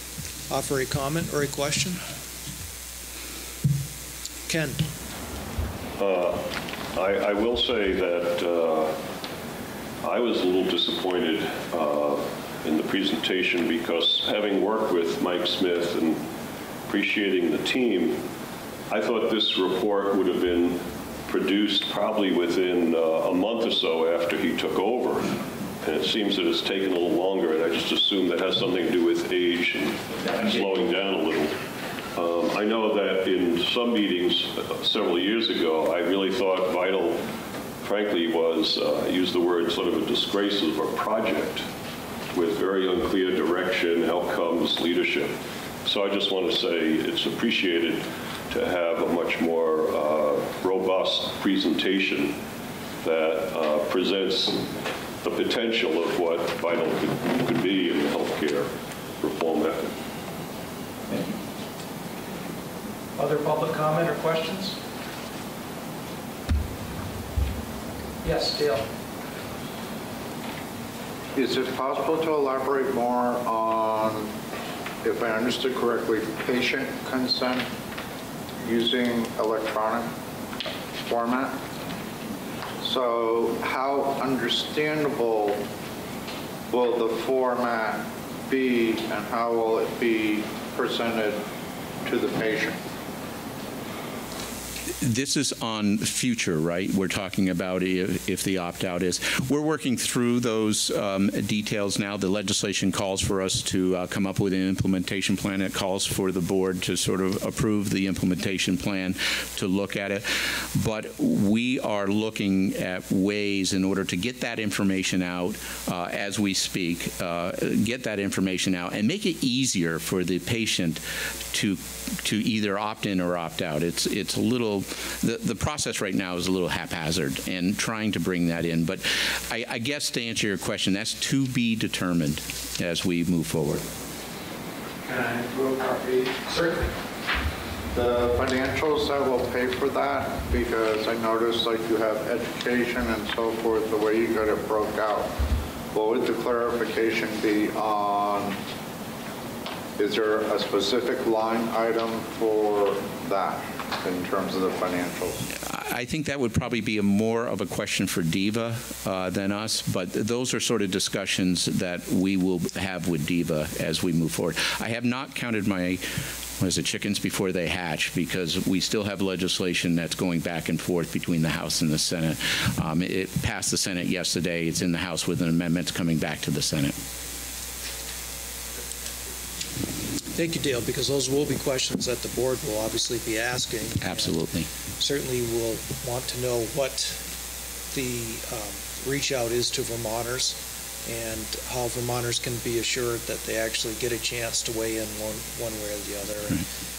offer a comment or a question? Ken? Uh, I, I will say that uh, I was a little disappointed uh, in the presentation because having worked with Mike Smith and appreciating the team, I thought this report would have been produced probably within uh, a month or so after he took over. And it seems that it's taken a little longer, and I just assume that has something to do with age and slowing down a little. Um, I know that in some meetings uh, several years ago, I really thought VITL, frankly, was, uh, I used the word sort of a disgrace of a project with very unclear direction, outcomes, leadership. So I just want to say it's appreciated to have a much more uh, robust presentation that uh, presents the potential of what VITL could, could be in the healthcare reform effort. Other public comment or questions? Yes, Dale? Is it possible to elaborate more on, if I understood correctly, patient consent using electronic format? So how understandable will the format be and how will it be presented to the patient? This is on future, right? We're talking about if, if the opt-out is. We're working through those um, details now. The legislation calls for us to uh, come up with an implementation plan. It calls for the board to sort of approve the implementation plan to look at it. But we are looking at ways in order to get that information out uh, as we speak, uh, get that information out, and make it easier for the patient to to either opt in or opt out. It's it's a little the the process right now is a little haphazard, and trying to bring that in. But I, I guess to answer your question, that's to be determined as we move forward. Can I do a copy? Certainly. The financials that will pay for that, because I noticed like you have education and so forth, the way you got it broke out. What would the clarification be on, is there a specific line item for that in terms of the financials? I think that would probably be a more of a question for DVHA uh, than us, but those are sort of discussions that we will have with DVHA as we move forward. I have not counted my is it, chickens before they hatch, because we still have legislation that's going back and forth between the House and the Senate. Um, it passed the Senate yesterday. It's in the House with an amendment coming back to the Senate. Thank you, Dale, because those will be questions that the board will obviously be asking. Absolutely. Certainly will want to know what the um, reach out is to Vermonters and how Vermonters can be assured that they actually get a chance to weigh in one, one way or the other. And